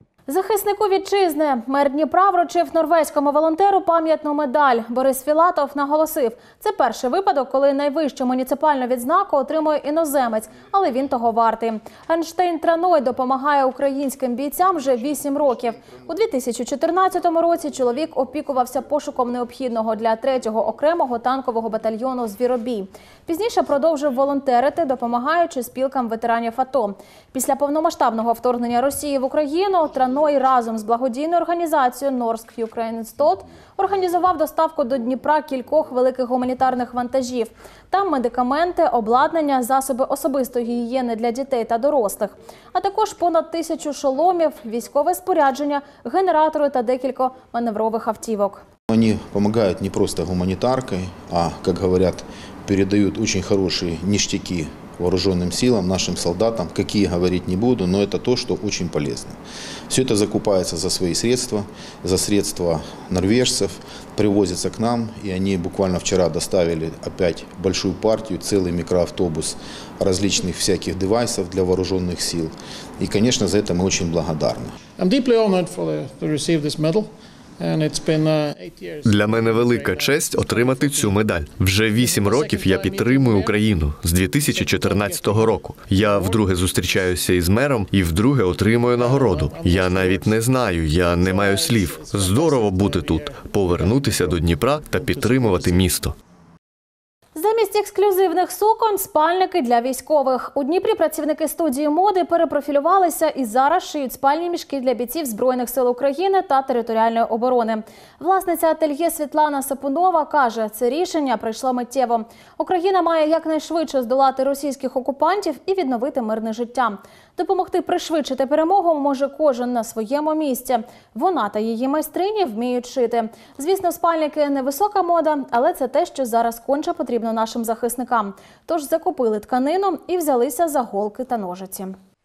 Захиснику вітчизни мер Дніпра вручив норвезькому волонтеру пам'ятну медаль. Борис Філатов наголосив, це перший випадок, коли найвищу муніципальну відзнаку отримує іноземець, але він того вартий. Ейнштейн Траной допомагає українським бійцям вже 8 років. У 2014 році чоловік опікувався пошуком необхідного для 3-го окремого танкового батальйону Звіробій. Пізніше продовжив волонтерити, допомагаючи спілкам ветеранів АТО. Після повномасштабного вторгнення Росії в Україну Траной разом з благодійною організацією Ukraine Stot організував доставку до Дніпра кількох великих гуманітарних вантажів. Там медикаменти, обладнання, засоби особистої гігієни для дітей та дорослих, а також понад тисячу шоломів, військове спорядження, генератори та декілька маневрових автівок. Они помогают не просто гуманитаркой, а, как говорят, передают очень хорошие ништяки вооруженным силам, нашим солдатам. Какие говорить не буду, но это то, что очень полезно. Все это закупается за свои средства, за средства норвежцев, привозится к нам, и они буквально вчера доставили опять большую партию, целый микроавтобус различных всяких девайсов для вооруженных сил. И, конечно, за это мы очень благодарны. I'm deeply honored for the, to receive this medal, uh. Для мене велика честь отримати цю медаль. Вже вісім років я підтримую Україну з 2014 року. Я вдруге зустрічаюся із мером і вдруге отримую нагороду. Я навіть не знаю, я не маю слів. Здорово бути тут, повернутися до Дніпра та підтримувати місто. Замість ексклюзивних суконь спальники для військових. У Дніпрі працівники студії моди перепрофілювалися і зараз шиють спальні мішки для бійців Збройних сил України та територіальної оборони. Власниця ательє Світлана Сапунова каже, це рішення прийшло миттєво. Україна має якнайшвидше здолати російських окупантів і відновити мирне життя. Допомогти пришвидшити перемогу може кожен на своєму місці. Вона та її майстрині вміють шити. Звісно, спальники не висока мода, але це те, що зараз конче потрібно нашим захисникам. Тож закупили тканину і взялися за голки та ножиці.